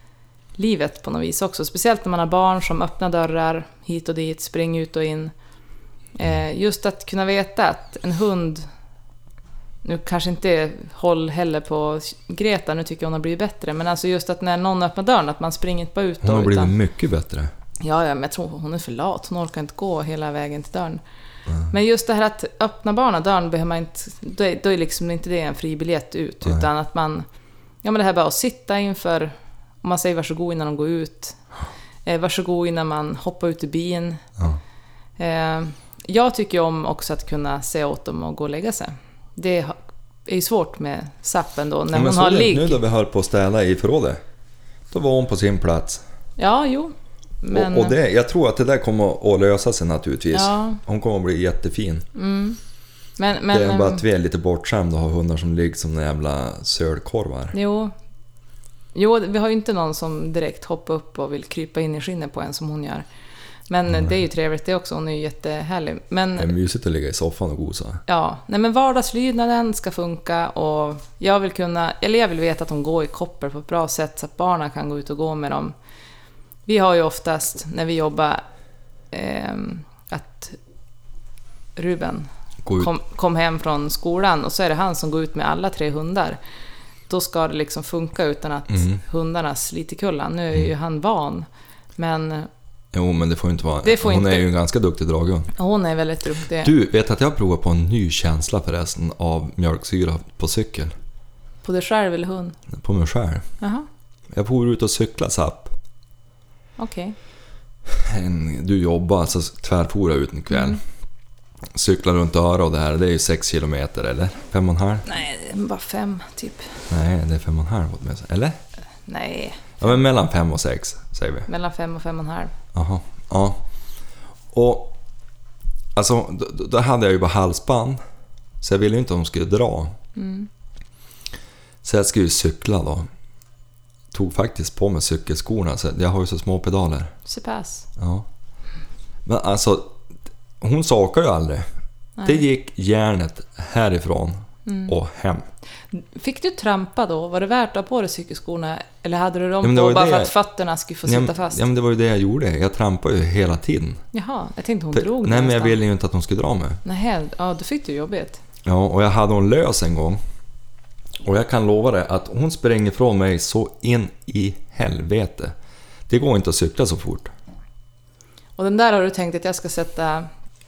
livet på något vis också. Speciellt när man har barn som öppnar dörrar hit och dit, springer ut och in. Eh, just att kunna veta att en hund... Nu kanske inte håll heller på Greta, nu tycker jag hon har blivit bättre. Men alltså just att när någon öppnar dörren, att man springer inte bara ut Hon har då, blivit utan- mycket bättre. Ja, ja, men jag tror hon är för lat. Hon orkar inte gå hela vägen till dörren. Men just det här att öppna barna dörren, behöver man inte, då är, då är liksom inte det en fribiljett ut. Utan att man... Ja, men det här bara att sitta inför... Om man säger varsågod innan de går ut. Eh, varsågod innan man hoppar ut ur bin. Ja. Eh, jag tycker ju om också att kunna säga åt dem att gå och lägga sig. Det ha- är ju svårt med sappen då, när Men hon så har det, ligg. Nu då vi höll på att städa i förrådet. Då var hon på sin plats. Ja, jo. Men, Och, och det, jag tror att det där kommer att- att lösa sig naturligtvis. Ja. Hon kommer att bli jättefin. men, men, det är bara ehm, att vi är lite bortskämda och har hundar som ligger som jävla sölkorvar. Jo. Jo, vi har ju inte någon som direkt hoppar upp och vill krypa in i skinnet på en som hon gör. Men det är ju trevligt det också, hon är ju jättehärlig. Men Det är mysigt att ligga i soffan och gosa. ja, nej men vardagslydnaden ska funka och jag vill kunna, eller jag vill veta att de går i koppel på ett bra sätt så att barnen kan gå ut och gå med dem. Vi har ju oftast när vi jobbar ehm, att Ruben Gå ut. kom, kom hem från skolan och så är det han som går ut med alla tre hundar. Då ska det liksom funka utan att Mm. hundarna sliter kullan. Nu är ju han van. Men eh, Jo, men det får ju inte vara... Det får Hon inte. är ju en ganska duktig draghund. hon är väldigt duktig Du, vet att jag har provat på en ny känsla förresten av mjölksyra på cykel? på dig själv eller hund. På mig själv. Jaha, Jag for ut och cyklade sapp. okej. En- Du jobbade, så tvärfor jag ut en kväll. Cyklade runt Öra och det här, det är ju 6 kilometer eller? Fem och en halv? Nej, det är bara fem typ. Nej, det är fem och en halv åtminstone. Eller? Nej, Ja, men mellan fem och sex säger vi. mellan fem och fem och en halv. Jaha, ja. Och alltså, då- då, då hade jag ju bara halsband. Så jag ville ju inte att de skulle dra. Mm. Så jag skulle ju cykla då. Tog faktiskt på mig cykelskorna, så jag har ju så små pedaler. Så pass. Ja. Men alltså, hon sakar ju aldrig. Det gick järnet härifrån Mm. och hem. Fick du trampa då? Var det värt att ha på dig cykelskorna? Eller hade du men dem det var ju på bara det. för att fötterna skulle få Ja, sitta men- fast? Ja, men det var ju det jag gjorde. Jag trampade ju hela tiden. Jaha, jag tänkte hon För- drog Nej, men jag nästan. ville ju inte att hon skulle dra mig. Nähä, ja då fick du jobbigt. Ja, och jag hade hon lös en gång. Och jag kan lova dig att hon springer från mig så in i helvete. Det går inte att cykla så fort. Och den där har du tänkt att jag ska sätta